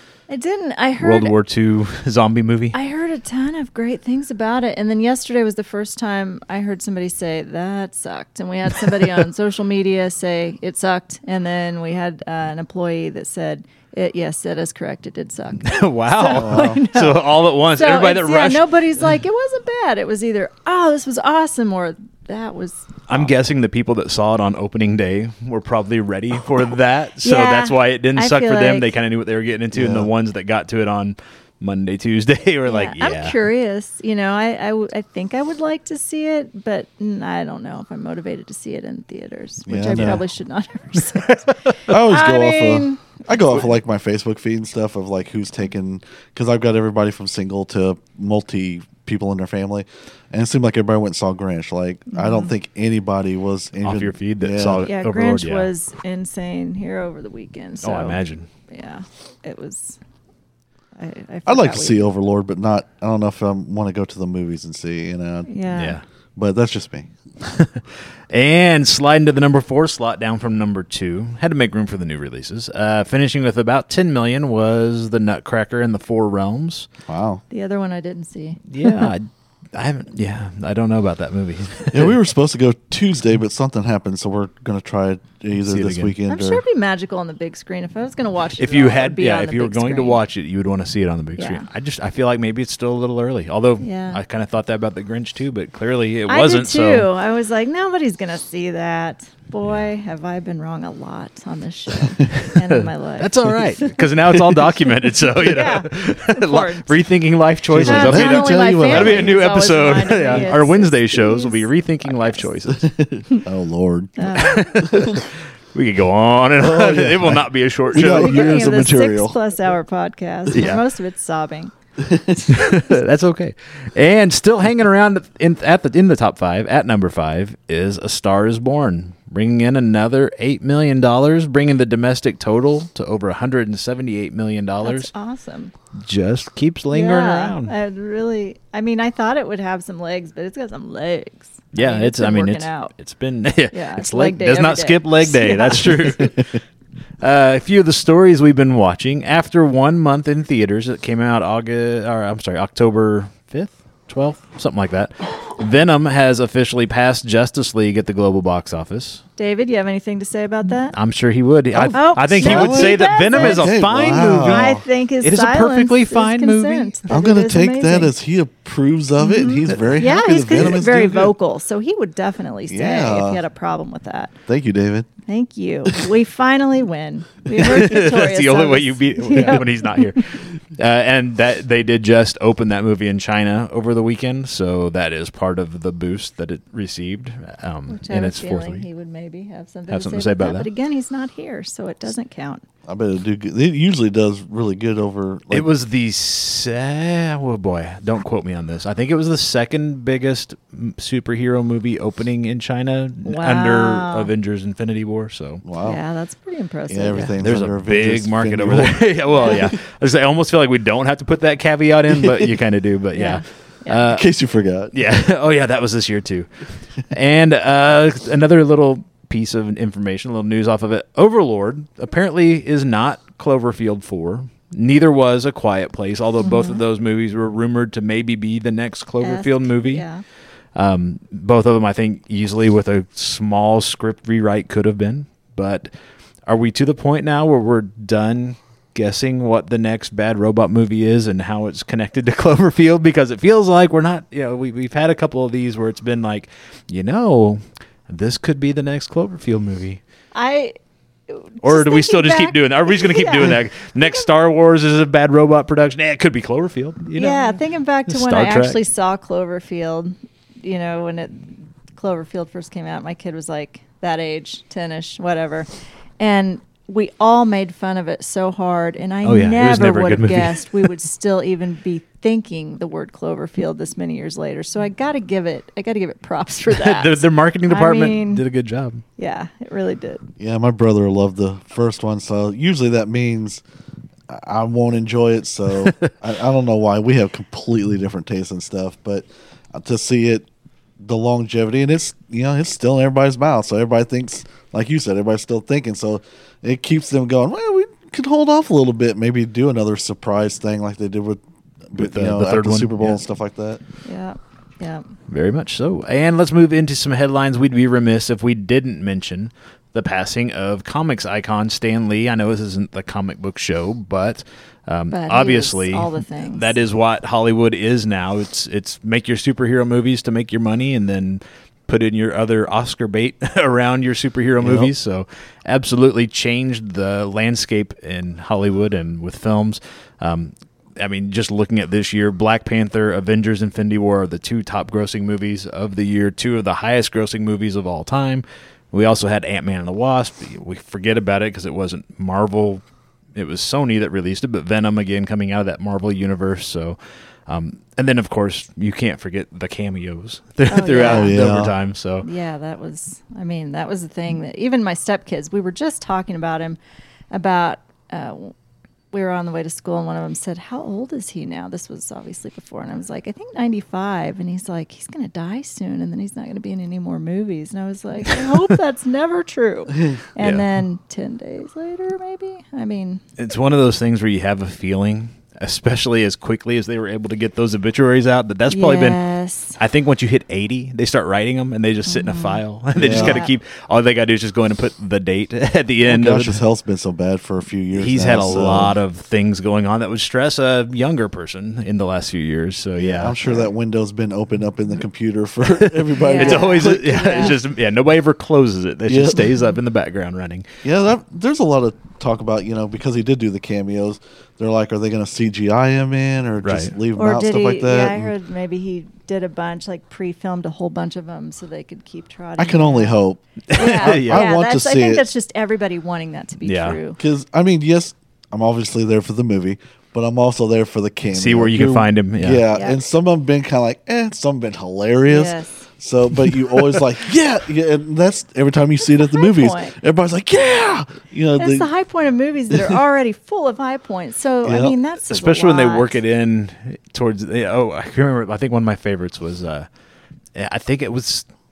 It didn't. I heard World War II zombie movie. I heard a ton of great things about it. And then yesterday was the first time I heard somebody say, that sucked. And we had somebody on social media say, it sucked. And then we had uh, an employee that said, it, yes, that is correct. It did suck. wow. So, all at once, So everybody that it's- yeah, rushed. nobody's like, it wasn't bad. It was either, oh, this was awesome, or that was. I'm guessing the people that saw it on opening day were probably ready for that. So Oh. Yeah, that's why it didn't I suck for feel them. like- They kind of knew what they were getting into. And the Yeah. ones that got to it on Monday, Tuesday were like, yeah. I'm curious. You know, I, I, w- I think I would like to see it, but mm, I don't know if I'm motivated to see it in theaters, which Yeah, I no. probably should not ever say. I always go I off. mean- Of, I go off of like my Facebook feed and stuff of like who's taken because I've got everybody from single to multi people in their family, and it seemed like everybody went and saw Grinch. Like I don't think anybody was Off injured- your feed that yeah. saw it. Mm-hmm. yeah, Overlord, Grinch yeah. was insane here over the weekend. So Oh, I imagine. Yeah, it was. I, I I'd like forgot to we- see Overlord, but not. I don't know if I want to go to the movies and see. You know. Yeah. Yeah. But that's just me. And sliding to the number four slot down from number two. Had to make room for the new releases. Uh, finishing with about 10 million was The Nutcracker and the Four Realms. Wow. The other one I didn't see. Yeah. I, I haven't, yeah, I don't know about that movie. yeah, we were supposed to go Tuesday, but something happened, so we're gonna try it either See it this again. weekend I'm or sure it'd be magical on the big screen. If I was going to watch it, if at you all, it would had be yeah on if the you were big going to screen. watch it you would want to see it on the big Yeah. screen i just i feel like maybe it's still a little early although Yeah. i kind of thought that about the grinch too but clearly it I wasn't did too. so I was like, nobody's going to see that. Boy, have I been wrong a lot on this show and in my life. that's all right because now it's all documented so you know Yeah, it's Lo- important. rethinking life choices like, Uh, that'll, it's be, not only "Let me tell my you what- that'll be a family, new it's always episode reminding me Yeah. it's- our it's wednesday shows will be these. rethinking life choices oh Lord. Uh, we could go on and on Oh, yeah. it will not be a short We show got- beginning years of of the material. six plus hour podcast. where Yeah. Most of it's sobbing. That's okay. And still hanging around in at the in the top five at number five is A Star Is Born, bringing in another eight million dollars, bringing the domestic total to over 178 million That's dollars. awesome. Just keeps lingering Yeah, around. I really, I mean, I thought it would have some legs, but it's got some legs. yeah, I mean, it's. I been mean, working it's out. it's been yeah, it's it's leg, leg day does every not day. skip leg day. Yeah. That's true. Uh, a few of the stories we've been watching after one month in theaters. It came out August, or I'm sorry, October fifth, twelfth, something like that. Venom has officially passed Justice League at the global box office. David, you have anything to say about that? I'm sure he would. I, Oh, I think he no, would he say that Venom is a doesn't. fine Wow. movie. I think his Oh. It is a silence perfectly is fine movie. consent, that I'm it gonna is take that amazing. as he approves of it, and he's Mm-hmm. very yeah, happy. he's, that Venom he's is very doing good. vocal, so he would definitely say Yeah. if he had a problem with that. Thank you, David. Thank you. We finally win. We were victorious. That's the only on way this. you beat Yeah. when he's not here. Uh, and that they did just open that movie in China over the weekend, so that is part of the boost that it received um, Which I in have a its fourth feeling week. he would maybe have something, Have to, something say about that. But that. again, he's not here, so it doesn't count. I bet it do. Good. It usually does really good over. Like, it was the se- oh boy, don't quote me on this. I think it was the second biggest m- superhero movie opening in China n- Wow. under Avengers: Infinity War. So wow. Yeah, Yeah, that's pretty impressive. everything. there's under a Avengers big market Infinity over War. there. yeah, well, yeah, I, was, I almost feel like we don't have to put that caveat in, but you kind of do. But yeah. Yeah. Uh, In case you forgot. Yeah. Oh, yeah. That was this year too. and uh, another little piece of information, a little news off of it. Overlord apparently is not Cloverfield four. Neither was A Quiet Place, although both of those movies were rumored to maybe be the next Cloverfield Esque, movie. Yeah. Um, both of them, I think, easily with a small script rewrite could have been. But are we to the point now where we're done guessing what the next bad robot movie is and how it's connected to Cloverfield? Because it feels like we're not, you know, we, we've had a couple of these where it's been like, you know, this could be the next Cloverfield movie. I. Or do we still just keep doing that? Are we just going to keep doing that? Next Star Wars is a bad robot production. Eh, it could be Cloverfield. You know? yeah, thinking back to when Star I Trek. actually saw Cloverfield, you know, when it Cloverfield first came out, my kid was like that age, 10 ish, whatever. And we all made fun of it so hard. And I Oh, yeah, it was never, never a would good have movie. guessed we would still even be thinking the word Cloverfield this many years later. So I got to give it, I got to give it props for that. their, their marketing I department mean- did a good job. yeah, it really did. Yeah, my brother loved the first one, so usually that means I- I won't enjoy it. So I, I don't know why we have completely different tastes and stuff, but uh, to see it, the longevity, and it's you know it's still in everybody's mouth, so everybody thinks like you said, everybody's still thinking, so it keeps them going. Well, we could hold off a little bit, maybe do another surprise thing like they did with, With the- you know, the after third one, Super Bowl yeah. and stuff like that. Yeah. Yeah. Very much so. And let's move into some headlines. We'd be remiss if we didn't mention the passing of comics icon Stan Lee. I know this isn't the comic book show, but, um, But he is obviously all the things. that is what Hollywood is now. It's it's make your superhero movies to make your money, and then put in your other Oscar bait around your superhero movies. So absolutely changed the landscape in Hollywood and with films. Um, I mean, just looking at this year, Black Panther, Avengers, Infinity War are the two top grossing movies of the year, two of the highest grossing movies of all time. We also had Ant Man and the Wasp. We forget about it because it wasn't Marvel. It was Sony that released it, but Venom again coming out of that Marvel universe. So, um, and then of course you can't forget the cameos yeah. throughout Oh, yeah. over time. So Yeah, that was. I mean, that was the thing that even my stepkids. We were just talking about him. About uh, we were on the way to school, and one of them said, "How old is he now?" This was obviously before, and I was like, "I think 95." And he's like, "He's going to die soon, and then he's not going to be in any more movies." And I was like, "I hope that's never true." And Yeah. then 10 days later, maybe. I mean, it's one of those things where you have a feeling, especially as quickly as they were able to get those obituaries out, that that's probably been yes. Mm-hmm. I think once you hit 80, they start writing them and they just sit in a file. they just Yeah. Oh got to keep, all they got to do is just go in and put the date at the end. Gosh, of his it. health's been so bad for a few years. He's now, had a so lot of things going on that would stress a younger person in the last few years. So, yeah. I'm sure that window's been opened up in the computer for everybody. Yeah. It's to- always, yeah, Yeah. it's just, yeah, nobody ever closes it. It Yeah. just stays up in the background running. Yeah, that, there's a lot of talk about you know because he did do the cameos. They're like, are they going to CGI him in or just Right. leave him Or out did stuff he? like that? Yeah, I And heard maybe he did a bunch, like pre-filmed a whole bunch of them, so they could keep trotting. I can it only out. hope Yeah, I yeah, want to that's, I see think it. that's just everybody wanting that to be Yeah. true. because I mean, yes, I'm obviously there for the movie, but I'm also there for the cameo. See where you can You're- find him. Yeah. Yeah. Yeah. and some of them been kind of like, eh, some have been hilarious. Yes. So, but you always like, yeah, yeah, and that's every time you see it at the high movies, point. everybody's like, yeah, you know, That's the high point of movies that are already full of high points. So I Yeah. mean, that's especially when they work it in towards the oh i can remember i think one of my favorites was uh i think it was